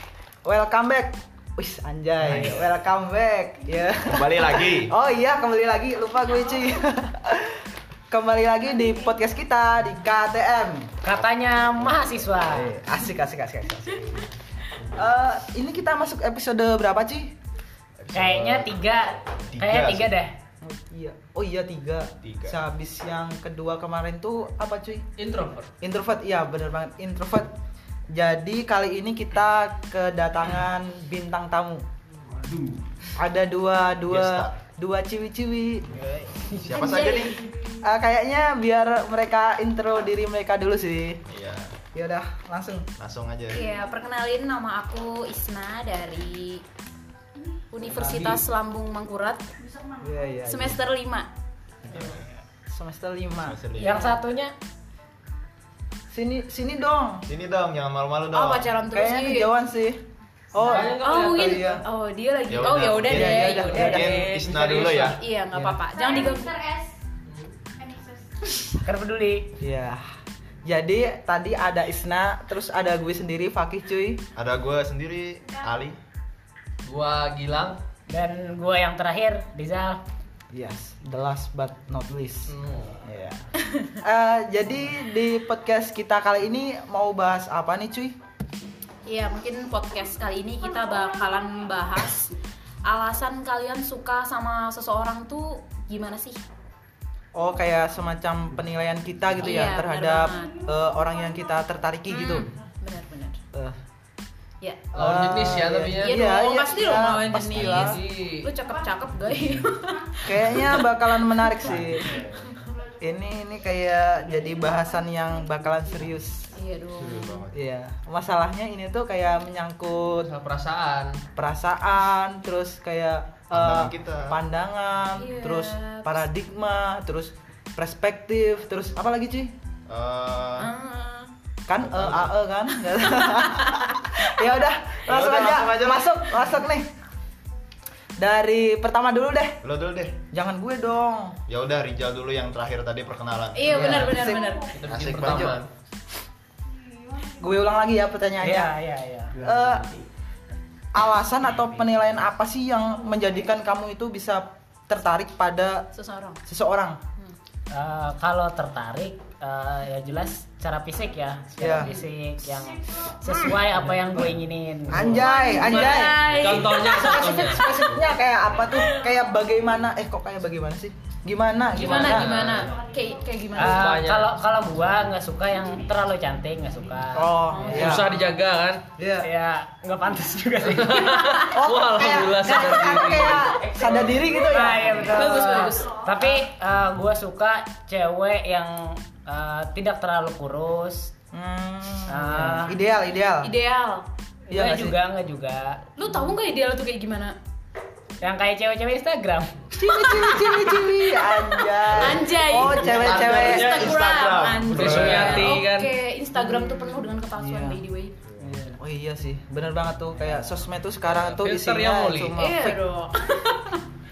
Welcome back. Wis anjay, Nice. welcome back. Ya. Kembali lagi. Oh iya, kembali lagi lupa gue cuy. kembali lagi di podcast kita di KTM. Katanya mahasiswa. Asik asik asik asik. asik. Eh, ini kita masuk episode berapa sih? Kayaknya Eh, tiga. Tiga Kayaknya tiga sih. deh. Oh, iya, oh iya tiga. Tiga. Sehabis yang kedua kemarin tuh apa cuy? Introvert. Introvert, iya bener banget introvert. Jadi kali ini kita kedatangan bintang tamu. Ada dua dua Yes, Pak. dua ciwi-ciwi. Siapa saja nih? Ah, kayaknya biar mereka intro diri mereka dulu sih. Iya, Ya udah langsung. langsung aja. Iya, perkenalin nama aku Isna dari Universitas Lambung Mangkurat Iya iya. iya. semester 5. Semester 5. Masih Yang satunya Sini sini dong. Sini dong, jangan malu-malu dong. Ya Oh, pacaran terus Kayaknya nih. nih jauhan sih. Oh, Oh, mungkin. Iya. Oh, dia lagi. Yaudah, oh, ya udah mungkin- deh. Iya, ya yaudah, udah Mungkin deh. Isna dulu ya. Iya, nggak Iya. apa-apa. Jangan diganggu. karena peduli. Iya. Jadi tadi ada Isna, terus ada gue sendiri Fakih cuy. Ada gue sendiri, Ali. gua Gilang Dan gua yang terakhir, Rizal. Yes, the last but not least. Iya. Eh, jadi di podcast kita kali ini mau bahas apa nih cuy? Iya, mungkin podcast kali ini kita bakalan bahas alasan kalian suka sama seseorang tuh gimana sih? Oh kayak semacam penilaian kita gitu ya Iya, benar terhadap banget. Hmm. eh, orang yang kita tertariki gitu. Benar-benar. Eh, Ya. eh, lawan jenis ya iya. tapinya Iya dong, pasti dong lawan jenis. pastilah. Ih, Lu cakep-cakep, guys. Kayaknya bakalan menarik sih. Ini ini kayak jadi bahasan yang bakalan serius. iya dong. Iya, masalahnya ini tuh kayak menyangkut masalah perasaan perasaan, terus kayak eh, Pandangan kita. pandangan, Iya, terus terus- paradigma, terus perspektif, terus apa lagi cuy? Eh, Ah. Kan eh, AE kan? ya udah, Ya langsung udah, aja. langsung aja lah. Masuk, masuk nih. Dari pertama dulu deh. lo dulu deh. Jangan gue dong. Ya udah, Rijal dulu yang terakhir tadi perkenalan. Iya, benar benar Sip. benar. kita Asik bikin pertama banget. Gue ulang lagi ya pertanyaannya. Iya, iya, iya. Eh, alasan atau penilaian apa sih yang menjadikan kamu itu bisa tertarik pada Seseorang. seseorang? Eh, kalau tertarik eh, ya jelas cara fisik Iya. ya, secara fisik yang sesuai apa yang gue inginin. Anjay, anjay. contohnya contohnya spesifiknya kayak apa tuh kayak bagaimana eh kok kayak bagaimana sih gimana gimana, Gimana gimana? Kayak kayak gimana? Eh, Sukanya. kalau kalau gua nggak suka yang terlalu cantik, nggak suka. oh iya susah dijaga kan Iya. Ya nggak pantas juga sih. oh Wah, alhamdulillah kayak, sadar kayak, diri. kayak sadar diri gitu ya Ah, iya, betul. Bagus, bagus. Tapi gue suka cewek yang eh, tidak terlalu kurus. Hmm, Ah. ideal ideal Ideal. Iya Iya nggak sih? juga, nggak juga. Lu tahu nggak ideal tuh kayak gimana? Yang kayak cewek-cewek Instagram. ciwi ciwi ciwi ciwi anjay Anjay. oh cewek-cewek Harusnya Instagram. Anjay. Udah suyati, kan? Oke, Instagram tuh penuh dengan kepalsuan Iya. by the way. oh iya sih bener banget tuh kayak sosmed tuh sekarang tuh Filter yang isinya muli. cuma Iya fake. dong.